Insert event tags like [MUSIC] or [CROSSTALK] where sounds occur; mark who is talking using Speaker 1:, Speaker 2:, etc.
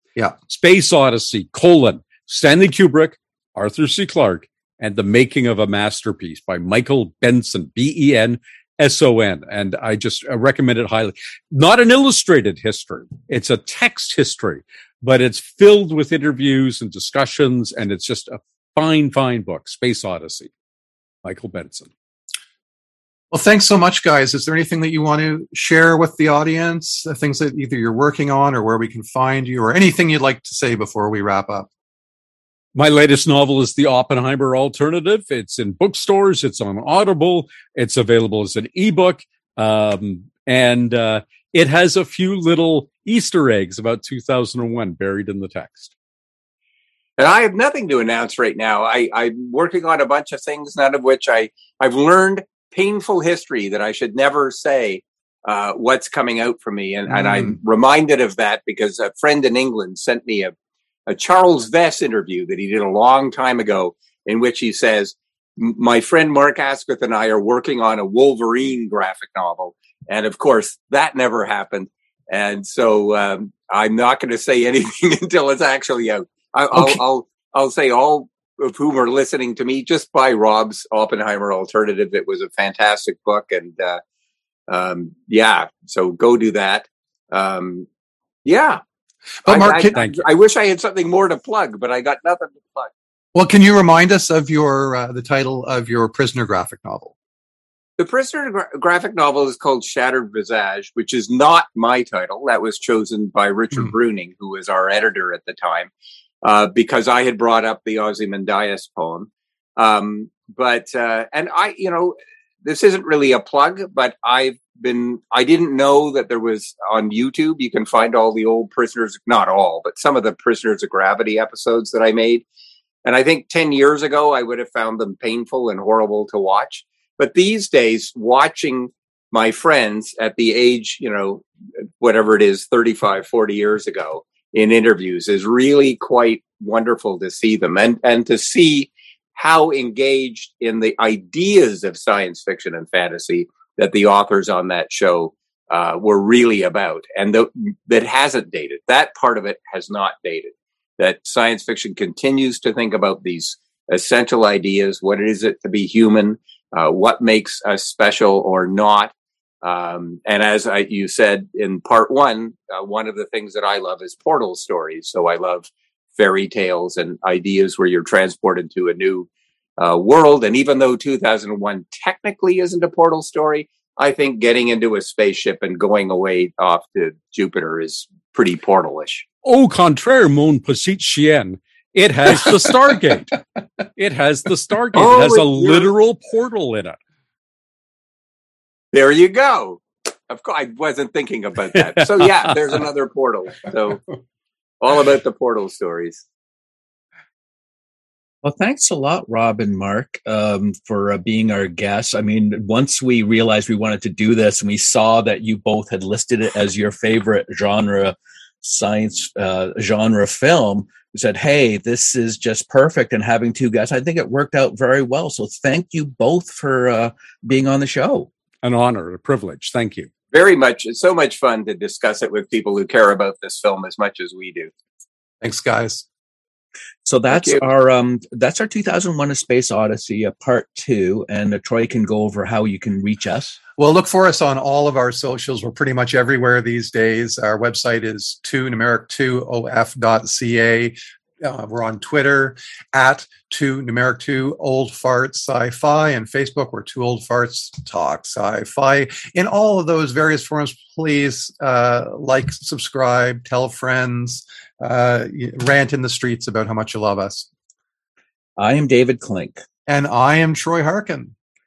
Speaker 1: Yeah.
Speaker 2: Space Odyssey, colon, Stanley Kubrick, Arthur C. Clarke, and The Making of a Masterpiece by Michael Benson, B E N S O N. And I just uh, recommend it highly. Not an illustrated history, it's a text history, but it's filled with interviews and discussions. And it's just a fine, fine book, Space Odyssey, Michael Benson.
Speaker 1: Well, thanks so much, guys. Is there anything that you want to share with the audience? Things that either you're working on or where we can find you, or anything you'd like to say before we wrap up?
Speaker 2: My latest novel is The Oppenheimer Alternative. It's in bookstores. It's on Audible. It's available as an ebook. Um, and uh, it has a few little Easter eggs about 2001 buried in the text.
Speaker 3: And I have nothing to announce right now. I, I'm working on a bunch of things, none of which I, I've learned painful history that I should never say uh, what's coming out for me. And, mm. and I'm reminded of that because a friend in England sent me a, a Charles Vess interview that he did a long time ago in which he says, my friend Mark Askwith and I are working on a Wolverine graphic novel. And of course, that never happened. And so um, I'm not going to say [LAUGHS] anything until it's actually out. I, will okay. I'll, I'll say all of whom are listening to me just buy Rob's Oppenheimer Alternative. It was a fantastic book, and uh, um, yeah, so go do that. Um, yeah,
Speaker 1: but Mark,
Speaker 3: I, I, I, wish I had something more to plug, but I got nothing to plug.
Speaker 1: Well, can you remind us of your uh, the title of your prisoner graphic novel?
Speaker 3: The prisoner gra- graphic novel is called Shattered Visage, which is not my title. That was chosen by Richard mm. Bruning, who was our editor at the time, uh, because I had brought up the Ozymandias poem. Um, but uh, and I, you know, this isn't really a plug, but I've been I didn't know that there was on YouTube. You can find all the old prisoners, not all, but some of the prisoners of gravity episodes that I made. And I think 10 years ago, I would have found them painful and horrible to watch. But these days, watching my friends at the age, you know, whatever it is, 35, 40 years ago in interviews is really quite wonderful to see them and, and to see how engaged in the ideas of science fiction and fantasy that the authors on that show uh, were really about. And the, that hasn't dated. That part of it has not dated. That science fiction continues to think about these essential ideas. What is it to be human? Uh, what makes us special or not? Um, and as I, you said in part one, uh, one of the things that I love is portal stories. So I love fairy tales and ideas where you're transported to a new uh, world. And even though 2001 technically isn't a portal story, I think getting into a spaceship and going away off to Jupiter is pretty portalish.
Speaker 2: Au contraire, mon petit chien. It has the Stargate. [LAUGHS] it has the Stargate. Oh, it has a literal portal in it.
Speaker 3: There you go. Of course, I wasn't thinking about that. So yeah, there's [LAUGHS] another portal. So all about the portal stories.
Speaker 4: Well, thanks a lot, Rob and Mark, um, for uh, being our guests. I mean, once we realized we wanted to do this and we saw that you both had listed it as your favorite genre science uh, genre film, we said, hey, this is just perfect. And having two guests, I think it worked out very well. So thank you both for uh, being on the show.
Speaker 2: An honor, a privilege. Thank you.
Speaker 3: Very much. It's so much fun to discuss it with people who care about this film as much as we do.
Speaker 1: Thanks, guys.
Speaker 4: So that's our um that's our 2001: A Space Odyssey, a part two, and uh, Troy can go over how you can reach us.
Speaker 1: Well, look for us on all of our socials. We're pretty much everywhere these days. Our website is two numeric two of.ca. Uh, we're on Twitter at two numeric two old farts sci-fi and Facebook we're two old farts talk sci-fi. In all of those various forms, please uh, like, subscribe, tell friends, uh, rant in the streets about how much you love us.
Speaker 4: I am David Klink,
Speaker 1: and I am Troy Harkin.